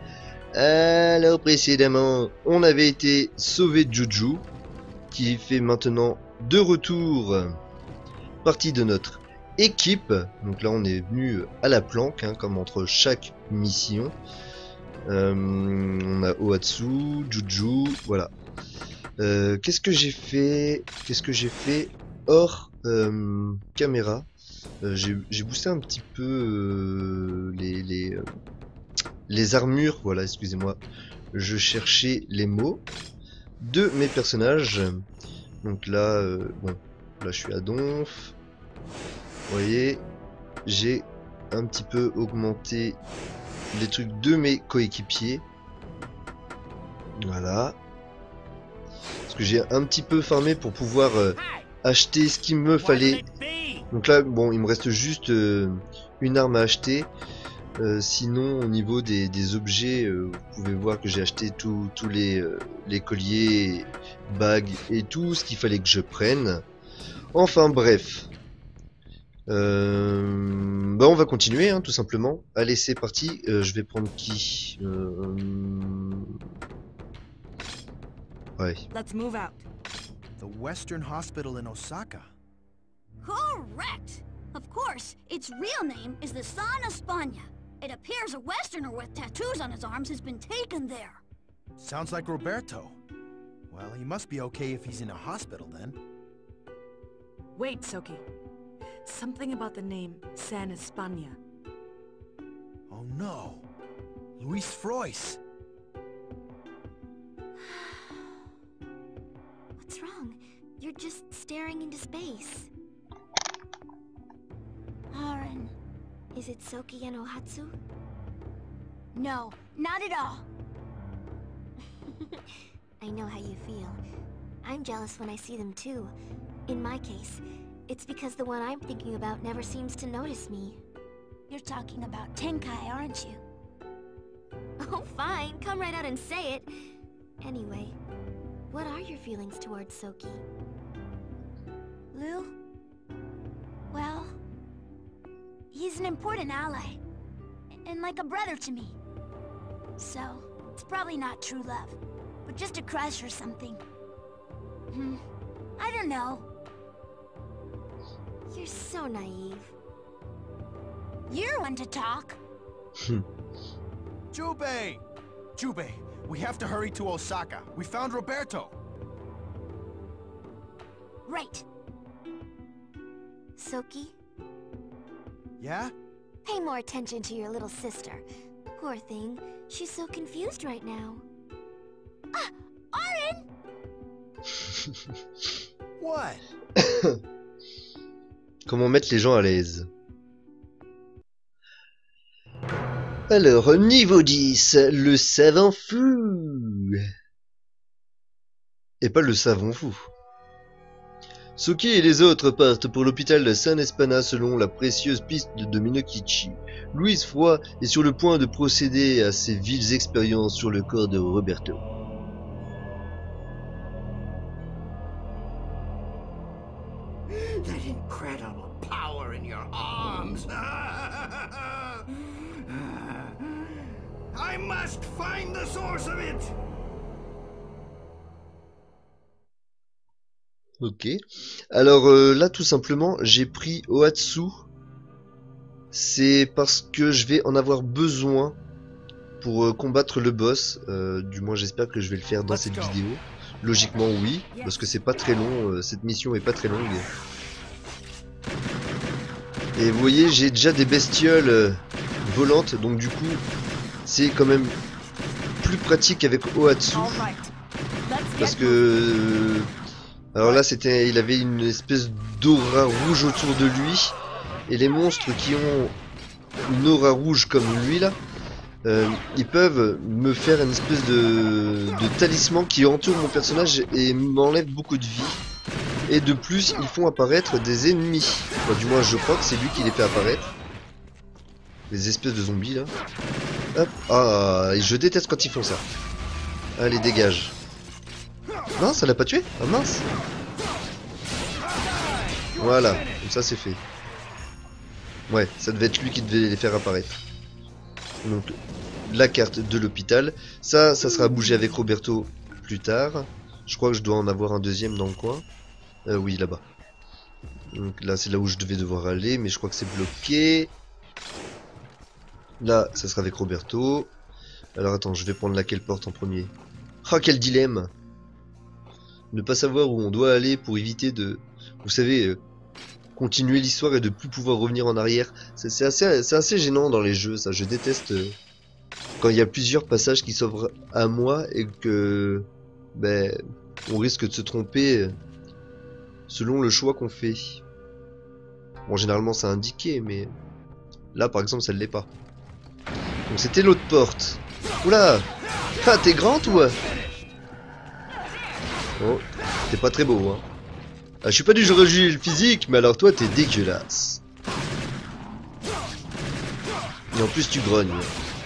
Alors précédemment, on avait été sauvé Juju, qui fait maintenant de retour partie de notre équipe. Donc là on est venu à la planque, hein, comme entre chaque mission. Euh, on a Oatsu, Juju, voilà. Euh, Qu'est-ce que j'ai fait Qu'est-ce que j'ai fait hors euh, caméra? Euh, J'ai boosté un petit peu euh, les, les, les armures, voilà, excusez-moi. Je cherchais les mots de mes personnages. Donc là, bon, là je suis à Donf. Vous voyez, j'ai un petit peu augmenté les trucs de mes coéquipiers. Voilà. Que j'ai un petit peu farmé pour pouvoir euh, acheter ce qu'il me fallait. Donc là, bon, il me reste juste euh, une arme à acheter. Euh, sinon, au niveau des, objets, vous pouvez voir que j'ai acheté tous les, les colliers, bagues et tout ce qu'il fallait que je prenne. Enfin bref. Bah on va continuer, hein, tout simplement. Allez, c'est parti. Je vais prendre qui? Euh, Ouais. Let's move out. The Western Hospital in Osaka. Correct! Of course, its real name is the San España. It appears a Westerner with tattoos on his arms has been taken there. Sounds like Roberto. Well, he must be okay if he's in a hospital then. Wait, Soki. Something about the name San España. Oh no! Luis Frois! What's wrong? You're just staring into space. Aaron. Is it Soki and Ohatsu? No, not at all. I know how you feel. I'm jealous when I see them too. In my case, it's because the one I'm thinking about never seems to notice me. You're talking about Tenkai, aren't you? Oh, fine. Come right out and say it. Anyway, what are your feelings towards Soki? Lou? Well, he's an important ally. And like a brother to me. So, it's probably not true love. But just a crush or something. Hmm. I don't know. You're so naive. You're one to talk. Jubei! Jubei, we have to hurry to Osaka. We found Roberto. Right. Soki, Yeah? pay more attention to your little sister. Poor thing. She's so confused right now. Ah, Aaron! What? Comment mettre les gens à l'aise Alors, niveau 10, le savant fou. Et pas le savon fou. Suki et les autres partent pour l'hôpital de San Espana selon la précieuse piste de Minokichi. Louise Froid est sur le point de procéder à ses viles expériences sur le corps de Roberto. Ok. Alors euh, là, tout simplement, j'ai pris Oatsu. C'est parce que je vais en avoir besoin pour euh, combattre le boss. Euh, du moins, j'espère que je vais le faire dans cette vidéo. Logiquement, oui, parce que c'est pas très long. cette mission est pas très longue. Et vous voyez, j'ai déjà des bestioles volantes, donc du coup, c'est quand même plus pratique avec Oatsu. Parce que alors là c'était il avait une espèce d'aura rouge autour de lui. Et les monstres qui ont une aura rouge comme lui là euh, ils peuvent me faire une espèce de, de talisman qui entoure mon personnage et m'enlève beaucoup de vie. Et de plus ils font apparaître des ennemis. Enfin, du moins je crois que c'est lui qui les fait apparaître. Les espèces de zombies là. Hop. ah je déteste quand ils font ça. Allez dégage Non, ça l'a pas tué Ah mince Voilà, comme ça c'est fait. Ouais, ça devait être lui qui devait les faire apparaître. Donc, la carte de l'hôpital. Ça, ça sera bougé avec Roberto plus tard. Je crois que je dois en avoir un deuxième dans le coin. Euh, oui, là-bas. Donc là, c'est là où je devais devoir aller, mais je crois que c'est bloqué. Là, ça sera avec Roberto. Alors attends, je vais prendre laquelle porte en premier? Ah, quel dilemme Ne pas savoir où on doit aller pour éviter de... Vous savez, euh, continuer l'histoire et de plus pouvoir revenir en arrière. C'est assez gênant dans les jeux, ça. Je déteste euh, quand il y a plusieurs passages qui s'offrent à moi et que... Ben, on risque de se tromper euh, selon le choix qu'on fait. Bon, généralement, c'est indiqué, mais... Là, par exemple, ça ne l'est pas. Donc c'était l'autre porte. Oula Ah, t'es grand, toi? Oh, t'es pas très beau, hein. Ah, je suis pas du genre physique, mais alors toi, t'es dégueulasse. Et en plus, tu grognes.